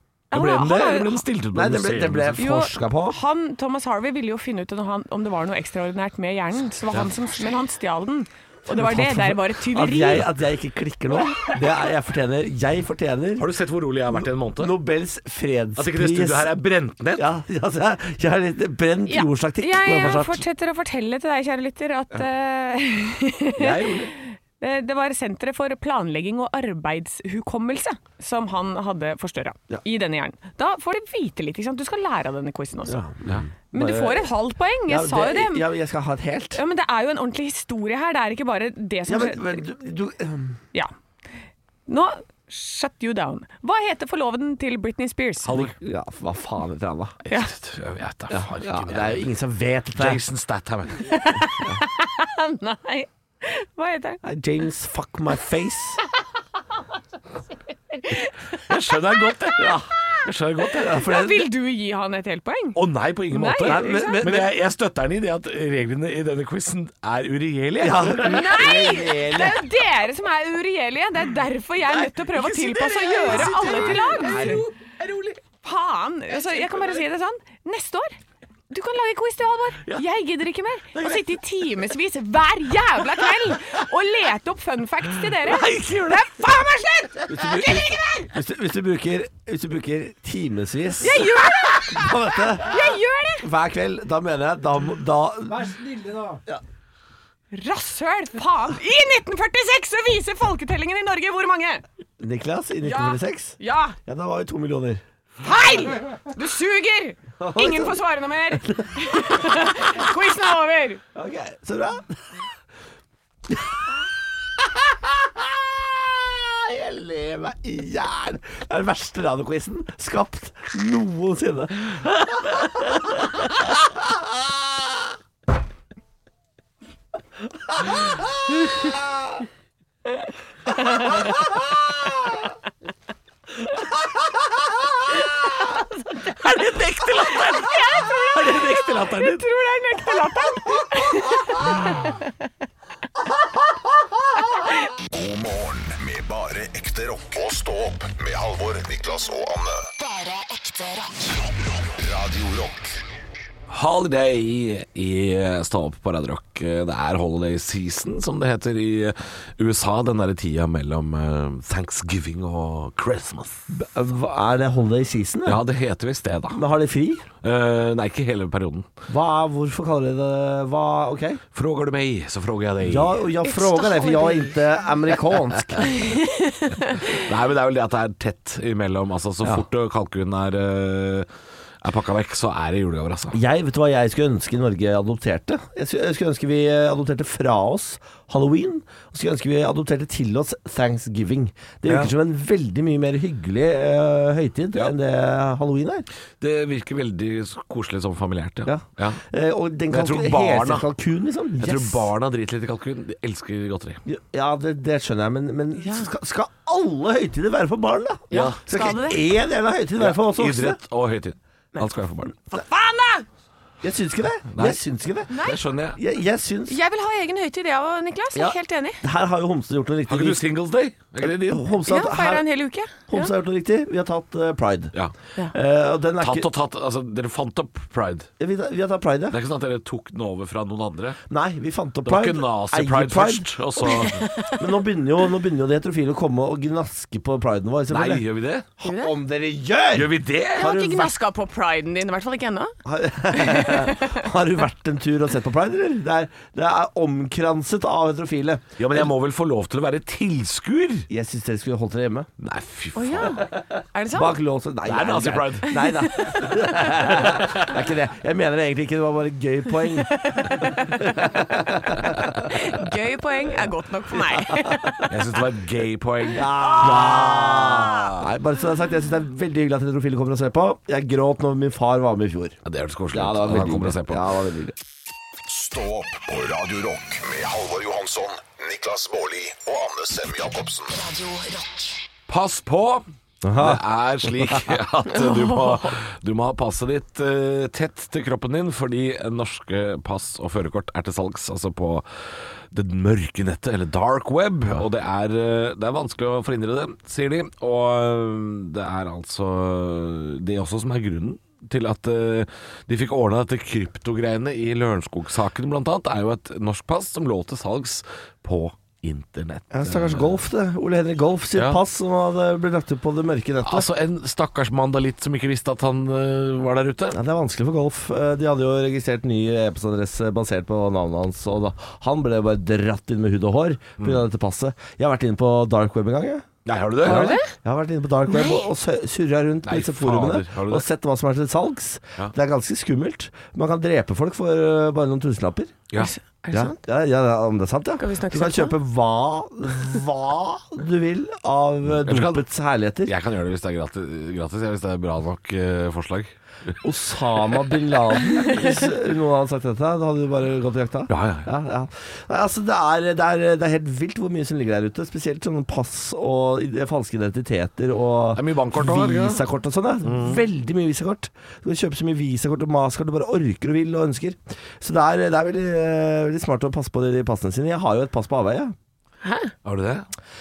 han- Ble den han- det, eller ble den liksom? stilt ut på Nei, et det ble, det museum? ble jo, forska på. Han, Thomas Harvey ville jo finne ut om, han, om det var noe ekstraordinært med hjernen, så var han som, men han stjal den. Og det var det. Der var et At jeg, tyveri. at jeg ikke klikker nå, det er jeg fortjener. Jeg fortjener Har du sett hvor rolig jeg har vært i en måned? Nobels fredspris. At ikke det studioet her er brent ned? ja, ja, så jeg, jeg har litt brent Ja. jordstaktikk. Jeg, må jeg få jeg sagt. fortsetter å fortelle til deg, kjære lytter, at eh, Jeg er rolig. Eh, Det var Senteret for planlegging og arbeidshukommelse som han hadde forstørra i denne hjernen. Da får du vite litt. Ikke sant? Du skal lære av denne quizen også. Men du Bare- får et halvt poeng. Jeg Ja, sa jo det. Ja, men jeg skal ha et helt. Ja, men det er jo en ordentlig historie her. Det er ikke bare det som Ja, men, skjer- men du, du ehm, Ja. Nå shut you down. Hva heter forloveden til Britney Spears? Ja, hva faen heter han, da? Jeg vet da farken, Ja, jeg. det er jo ingen som vet det. Jason Statham. Nei. Hva heter han? Nei, James fuck my face. Jeg skjønner det godt, jeg. Jeg skjønner godt, jeg. For Ja, det- vil du gi han et helt poeng? Å nei, på ingen Nei, måte. Nei, men men- men- jeg, jeg støtter den i det at reglene i denne quizen er uregjerlige. ja. Nei! Det er jo dere som er uregjerlige. Det er derfor jeg er nødt til å prøve å ikke si tilpasse og dere, jeg gjøre sitter alle til her. lag. Faen. Altså, jeg kan bare si det sånn. Neste år du kan lage quiz, du, Halvor. Jeg gidder ikke mer å sitte i timevis hver jævla kveld og lete opp fun facts til dere. Det er faen meg slutt! Jeg gidder ikke mer! Hvis, du, hvis, du bruker, hvis du bruker timevis Jeg gjør det! på dette Jeg gjør det! hver kveld, da mener jeg da, må- da Rasshøl, faen. I 1946 så viser folketellingen i Norge hvor mange. Niklas, i 1946 Ja, Ja, da var jo to millioner. Feil! Du suger! Ingen får svare noe mer. Quizen er over. Ok, så bra. le meg i hjel. Det er den verste radioquizen skapt noensinne. Er det den ekte latteren? Er det den ekte latteren din? Tror det er den ekte latteren. God morgen med bare ekte rock. Og stå opp med Halvor, Niklas og Anne. Bare ekte rock. Radio Rock. Holiday i Stå opp på Radio Rock. Det er holiday season, som det heter i USA. Den derre tida mellom eh, thanksgiving og Christmas. Hva er det holiday season? Ja, det heter visst det, da. Men har de fri? Eh, nei, ikke hele perioden. Hva er, hvorfor kaller de det hva, Ok. Frågar du meg, så frågar jeg deg. Jeg, jeg frågar det, for jeg er ikke amerikansk. Nei, men det er vel det at det er tett imellom. Altså, så Ja. fort kalkunen er, eh, er pakka vekk, så er det julegaver, altså. Jeg, vet du hva jeg skulle ønske Norge adopterte? Jeg skulle, jeg skulle ønske vi eh, adopterte fra oss halloween. Og skulle ønske vi adopterte til oss thanksgiving. Det virker Ja. som en veldig mye mer hyggelig eh, høytid Ja. enn det halloween er. Det virker veldig koselig som familiært, ja. Ja. Eh, og den Men jeg kalk tror barna- hese kalkun, liksom. Jeg tror Yes. barna driter litt i kalkun. De elsker godteri. Ja, det, det skjønner jeg, men, men skal, skal alle høytider være for barn, da? Ja. Skal Skal ikke det det? én jævla høytid være for oss voksne? Idrett og høytid. Alt skal jeg få barn. Faen, da! Jeg syns ikke det. Nei. Jeg syns ikke det. Det skjønner jeg. Jeg, jeg syns Jeg vil ha egen høytid, jeg òg, Niklas. Jeg Ja. er helt enig. Her har jo Homse gjort noe Har ikke riktig. du Singles Day? Er ikke det din? Homse, Ja, har- Feira en her, hel uke. Homse har gjort noe riktig. Vi har tatt eh, pride. Ja. Eh, og den er Tatt ikke, og tatt. Altså, dere fant opp pride. vi, tar- vi har tatt pride, Det ja. er ikke sånn at dere tok den over fra noen andre. Nei, vi fant opp Det var pride. ikke eier nazi-pride først, og så Men nå begynner, jo, nå begynner jo de heterofile å komme og gnaske på priden vår. Nei, selvfølgelig. gjør vi det? Om dere gjør! Gjør vi det? Jeg har du ikke gnaska på priden din, i hvert fall ikke ennå. Har du vært en tur og sett på pride, eller? Det er, det er omkranset av heterofile. Ja, men jeg må vel få lov til å være tilskuer? Jeg syns dere skulle holdt dere hjemme. Nei, fy Å faen. ja. Er det sant? Bak lås og Nei, Det er nei, nazi-pride. nei. Nei da. Det er ikke det. Jeg mener det egentlig ikke, det var bare et gøy poeng. Gøy poeng er godt nok for meg. Jeg syns det var et gay poeng. Ah! Nei, bare så det er sagt, jeg syns det er veldig hyggelig at heterofile kommer og ser på. Jeg gråt når min far var med i fjor. Ja, det hørtes koselig ut. Han kommer og ser på. Ja, det var veldig hyggelig. Stå opp på Radio Rock med Halvor Johansson, Niklas Baarli og Anne Sem Jacobsen. Radio Rock. Pass på! Det er slik at du må, du må ha passet ditt eh, tett til kroppen din, fordi norske pass og førerkort er til salgs altså på det mørke nettet, eller dark web. Og det er, eh, det er vanskelig å forhindre det, sier de. Og eh, det er altså det også som er grunnen til at eh, de fikk ordna dette kryptogreiene i Lørenskog-saken blant annet, er jo et norsk pass som lå til salgs på internett. Ja, Stakkars Golf, det. Ole Henrik Golf sitt Ja. pass som hadde blitt lagt ut på det mørke nettet. Altså en stakkars mandalitt som ikke visste at han øh, var der ute. Ja, det er vanskelig for Golf. Eh, De hadde jo registrert ny e-postadresse basert på navnet hans. Og da, han ble bare dratt inn med hud og hår pga. dette passet. Jeg har vært inne på dark web en gang. Jeg, Nei, har du det? Ja. jeg har vært inne på dark web og, og sø- surra rundt på Nei, disse fader, forumene har du det? og sett hva som er til salgs. Ja. Det er ganske skummelt. Man kan drepe folk for eh, bare noen tusenlapper. Ja. Er det Ja, sant? ja, ja, om det er sant, ja. Skal vi snakke du kan sant kjøpe hva, hva du vil av eh, Eller skal- dopets herligheter. Jeg kan gjøre det hvis det er gratis, gratis jeg, hvis det er bra nok øh, forslag. Osama bin Laden Hvis noen hadde sagt dette, da hadde du bare gått og jakta? Ja, ja, ja. Nei, altså, det, er, det, er, det er helt vilt hvor mye som ligger der ute. Spesielt sånne pass og ide- falske identiteter og Det er mye bankkort også, er det Mm. ikke det? visakort og sånn. Ja. Veldig mye visakort. Du kan kjøpe så mye visakort og maskort du bare orker og vil og ønsker. Så det er, det er veldig, eh, veldig smart å passe på de, de passene sine. Jeg har jo et pass på avveie. Har du det?